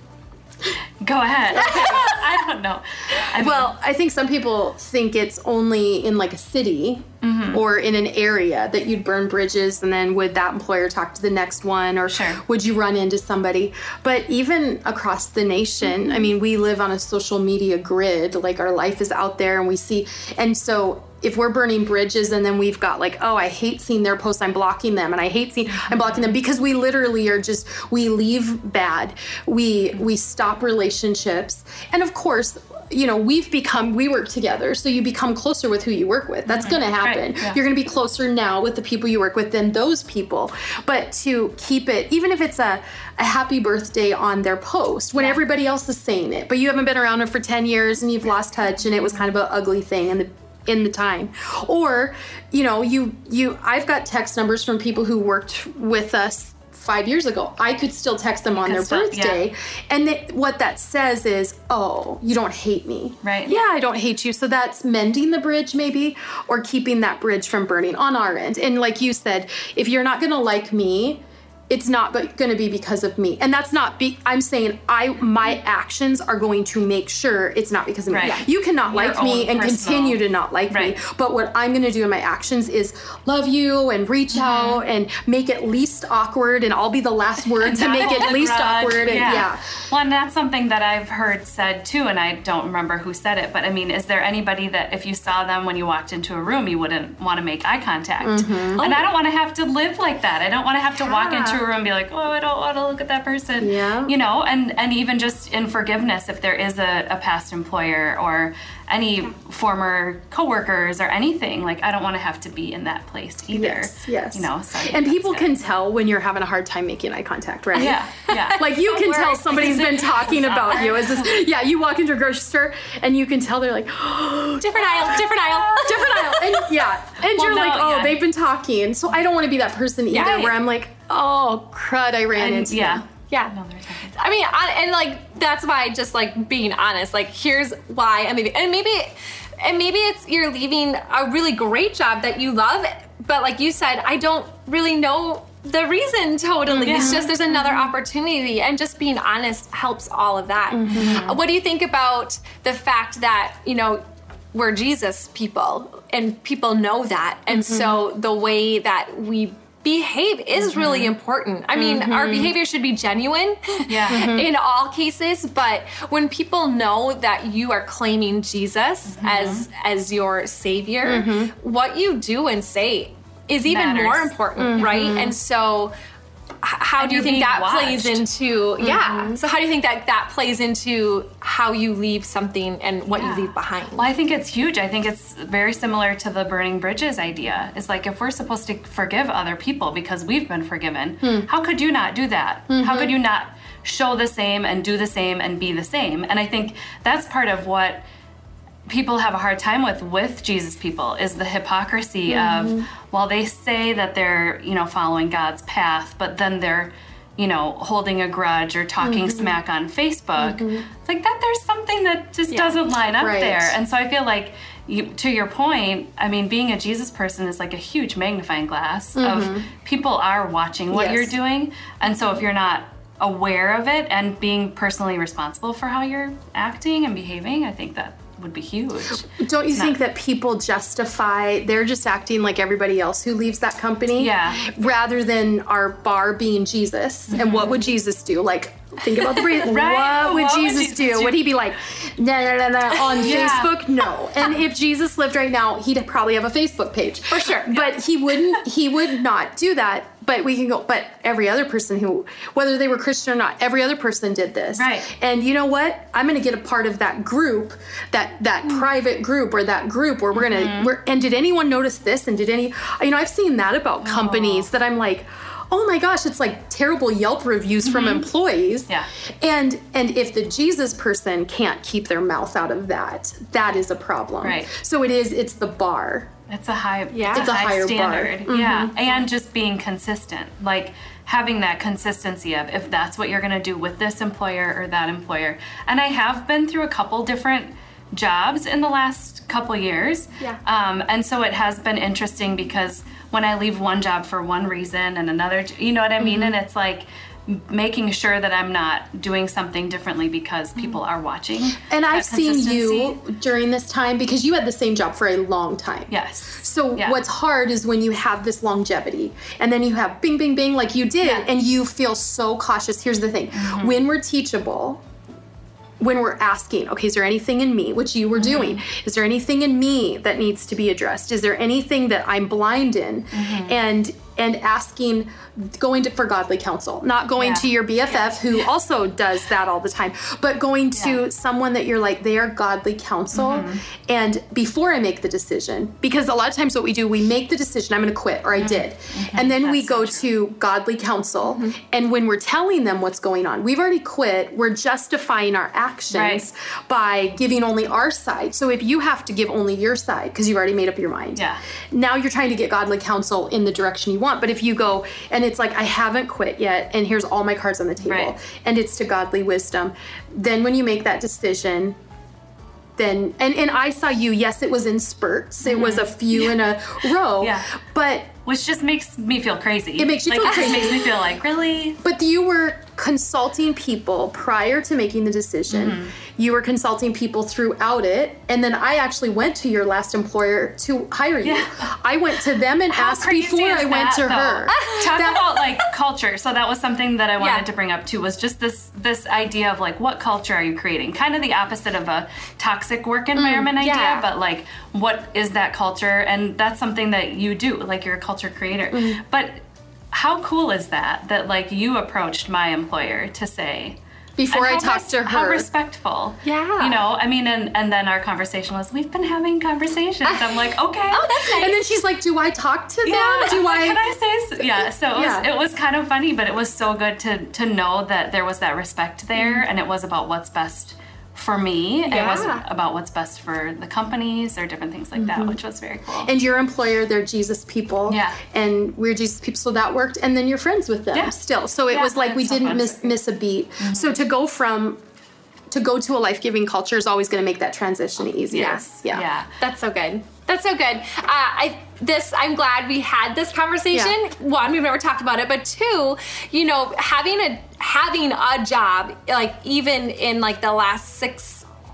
Go ahead. I don't know. I mean, Well, I think some people think it's only in like a city mm-hmm. or in an area that you'd burn bridges and then would that employer talk to the next one or Sure. would you run into somebody? But even across the nation, I mm-hmm. mean, we live on a social media grid, like our life is out there and we see and so if we're burning bridges and then we've got like, oh, I hate seeing their posts, I'm blocking them, and I hate seeing, I'm blocking them because we literally are just we leave bad, we we stop relationships, and of course, you know, we've become we work together, so you become closer with who you work with. That's going to happen. Right, yeah. You're going to be closer now with the people you work with than those people. But to keep it, even if it's a a happy birthday on their post when everybody else is saying it, but you haven't been around them for 10 years and you've lost touch and it was kind of an ugly thing in the in the time. Or you know you you i've got text numbers from people who worked with us five years ago. I could still text them on their still- yeah. birthday. And th- what that says is oh you don't hate me. Right. yeah i don't hate you. So that's mending the bridge maybe or keeping that bridge from burning on our end. And like you said if you're not gonna like me it's not going to be because of me and that's not be i'm saying i my actions are going to make sure it's not because of me Right. Yeah. you cannot Your like me and personal- continue to not like Right. me but what i'm going to do in my actions is love you and reach out and make it least awkward and i'll be the last word to make it least awkward and yeah, Well, and that's something that I've heard said too, and I don't remember who said it, but I mean, is there anybody that if you saw them when you walked into a room, you wouldn't want to make eye contact? Mm-hmm. And I don't want to have to live like that. I don't want to have to walk Yeah. Into a room and be like, oh, I don't want to look at that person. Yeah. You know, and and even just in forgiveness, if there is a, a past employer or any former coworkers or anything, like I don't want to have to be in that place either. yes yes You know, so and people can tell when you're having a hard time making eye contact right Yeah, yeah. like you can tell somebody's been talking about you. Is this, yeah, you walk into a grocery store and you can tell they're like, Different aisle, different aisle. different aisle. And yeah, and Well, you're like, oh, yeah. they've been talking. So I don't want to be that person either Right. where I'm like, oh, crud, I ran and into yeah. them. Yeah. No, there's nothing. I mean, on, and like that's why just like being honest. Like here's why I'm leaving, and maybe, and maybe it's you're leaving a really great job that you love, but like you said, I don't really know the reason totally. It's just there's another opportunity, and just being honest helps all of that. Uh, What do you think about the fact that you know we're Jesus people, and people know that, and so the way that we behave is really mm-hmm. important. I mean, our mm-hmm. behavior should be genuine Yeah. in all cases, but when people know that you are claiming Jesus mm-hmm. as as your savior, what you do and say is even Matters. more important, right? And so how do you think that watched. plays into mm-hmm. yeah so how do you think that that plays into how you leave something and what Yeah. you leave behind Well, I think it's huge. I think it's very similar to the burning bridges idea. It's like if we're supposed to forgive other people because we've been forgiven, hmm. how could you not do that? How could mm-hmm. you not show the same and do the same and be the same? And I think that's part of what people have a hard time with with Jesus people is the hypocrisy of mm-hmm. while they say that they're, you know, following God's path, but then they're you know, holding a grudge or talking mm-hmm. smack on Facebook. Mm-hmm. It's like that there's something that just doesn't line up Right. there. And so I feel like you, to your point, I mean, being a Jesus person is like a huge magnifying glass of people are watching what Yes. you're doing. And so if you're not aware of it and being personally responsible for how you're acting and behaving, I think that would be huge. Don't you think that people justify they're just acting like everybody else who leaves that company? Yeah. Rather than our bar being Jesus. And mm-hmm. what would Jesus do? Like think about the. Right. What would What would Jesus, Jesus do? do? Would he be like nah, nah, nah, nah, on Yeah. Facebook? No. And if Jesus lived right now, he'd probably have a Facebook page. For sure. But he wouldn't he would not do that. But we can go but every other person who whether they were Christian or not, every other person did this. Right. And you know what? I'm going to get a part of that group, that that mm. private group or that group where we're going to. Mm-hmm. We're, and did anyone notice this? And did any? You know, I've seen that about oh. companies that I'm like. Oh my gosh, it's like terrible Yelp reviews from mm-hmm. employees. Yeah. And and if the Jesus person can't keep their mouth out of that, that is a problem. Right. So it is it's the bar. It's a high, Yeah. it's, It's a a high higher bar. standard. Yeah, and just being consistent, like having that consistency of if that's what you're going to do with this employer or that employer. And I have been through a couple different jobs in the last couple years. Yeah. Um, and so it has been interesting because when I leave one job for one reason and another, you know what I mean? And it's like m- making sure that I'm not doing something differently because people are watching. And I've seen you during this time because you had the same job for a long time. Yes. So Yeah. what's hard is when you have this longevity and then you have bing bing bing like you did Yeah. Mm-hmm. and you feel so cautious. Here's the thing. When we're teachable, when we're asking, okay, is there anything in me, which you were Mm-hmm. doing? Is there anything in me that needs to be addressed? Is there anything that I'm blind in? Mm-hmm. And and asking going to for godly counsel, not going Yeah. to your BFF who also does that all the time, but going to Yeah. someone that you're like they are godly counsel. Mm-hmm. And before I make the decision because a lot of times what we do we make the decision I'm going to quit or I mm-hmm. did. Mm-hmm. And then we That's so go true. to godly counsel. And when we're telling them what's going on we've already quit we're justifying our actions Right. by giving only our side. So if you have to give only your side because you've already made up your mind Yeah. now you're trying to get godly counsel in the direction you want. But if you go and it's like I haven't quit yet and here's all my cards on the table Right. and it's to godly wisdom then when you make that decision then and and I saw you yes it was in spurts it was a few in a row Mm-hmm. Yeah. but which just makes me feel crazy. It makes you like, feel it crazy. makes me feel like really. But you were consulting people prior to making the decision. Mm-hmm. You were consulting people throughout it. And then I actually went to your last employer to hire you. Yeah. I went to them and How asked before I went to though? her. Talk That- about like culture. So that was something that I wanted Yeah. to bring up too. Was just this this idea of like what culture are you creating? Kind of the opposite of a toxic work environment idea, yeah. but like what is that culture? And that's something that you do. Like you're a culture creator. But how cool is that? That like you approached my employer to say. Before I talked res- to her. How respectful. Yeah. You know, I mean, and, and then our conversation was, we've been having conversations. I'm like, okay. Oh, that's nice. And then she's like, Do I talk to them? Yeah, Do like, Can I say? So? Yeah. So it was, Yeah. it was kind of funny, but it was so good to to know that there was that respect there, Mm-hmm. and it was about what's best for me. It wasn't about what's best for the companies or different things like Mm-hmm. that, which was very cool. and your employer, they're Jesus people. Yeah. And we're Jesus people, so that worked. And then you're friends with them Yeah. still. So it Yeah, was like we so didn't fun. miss miss a beat. So to go from to go to a life giving culture is always going to make that transition easier. Yes. Yeah. yeah. That's so good. That's That's so good. Uh, I this I'm glad we had this conversation. Yeah. One, we've never talked about it, but two, you know, having a having a job, like even in like the last six